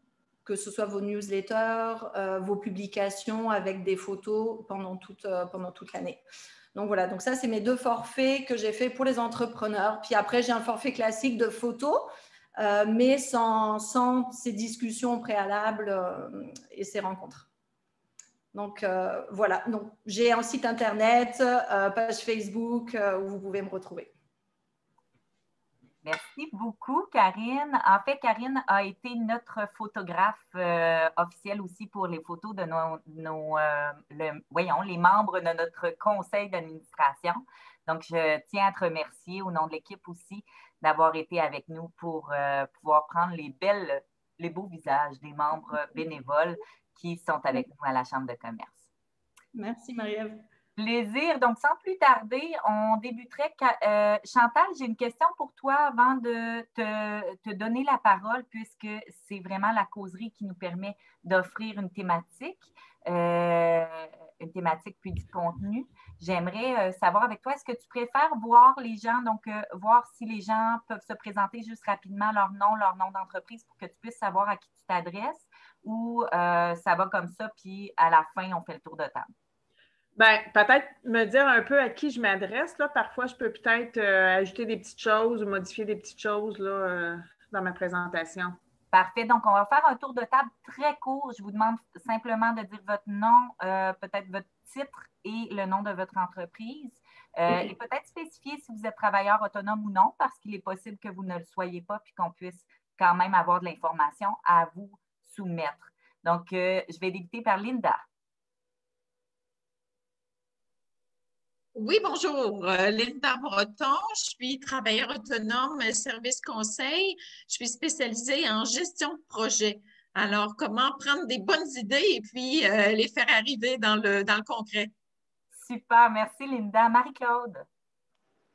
que ce soit vos newsletters, euh, vos publications avec des photos pendant toute, l'année. Donc voilà, donc ça, c'est mes deux forfaits que j'ai fait pour les entrepreneurs. Puis après, j'ai un forfait classique de photos, mais sans, sans, ces discussions préalables et ces rencontres. Donc voilà, donc j'ai un site internet, page Facebook où vous pouvez me retrouver. Merci beaucoup, Karine. En fait, Karine a été notre photographe euh, officielle aussi pour les photos de nos, euh, voyons, les membres de notre conseil d'administration. Donc, je tiens à te remercier au nom de l'équipe aussi d'avoir été avec nous pour euh, pouvoir prendre les belles, les beaux visages des membres bénévoles qui sont avec nous à la Chambre de commerce. Merci, Marie-Ève. Plaisir. Donc, sans plus tarder, on débuterait. Euh, Chantal, j'ai une question pour toi avant de te, donner la parole, puisque c'est vraiment la causerie qui nous permet d'offrir une thématique, euh, une thématique puis du contenu. J'aimerais euh, savoir avec toi, est-ce que tu préfères voir les gens, donc voir si les gens peuvent se présenter juste rapidement leur nom, leur nom d'entreprise pour que tu puisses savoir à qui tu t'adresses, ou ça va comme ça, puis à la fin, on fait le tour de table? Ben, peut-être me dire un peu à qui je m'adresse. Là. Parfois, je peux peut-être euh, ajouter des petites choses ou modifier des petites choses là, euh, dans ma présentation. Parfait. Donc, on va faire un tour de table très court. Je vous demande simplement de dire votre nom, euh, peut-être votre titre et le nom de votre entreprise. Et peut-être spécifier si vous êtes travailleur autonome ou non, parce qu'il est possible que vous ne le soyez pas, puis qu'on puisse quand même avoir de l'information à vous soumettre. Donc, je vais débuter par Linda. Oui, bonjour. Euh, Linda Breton, je suis travailleur autonome service conseil. Je suis spécialisée en gestion de projet. Alors, comment prendre des bonnes idées et puis euh, les faire arriver dans le, dans le concret? Super, merci Linda. Marie-Claude.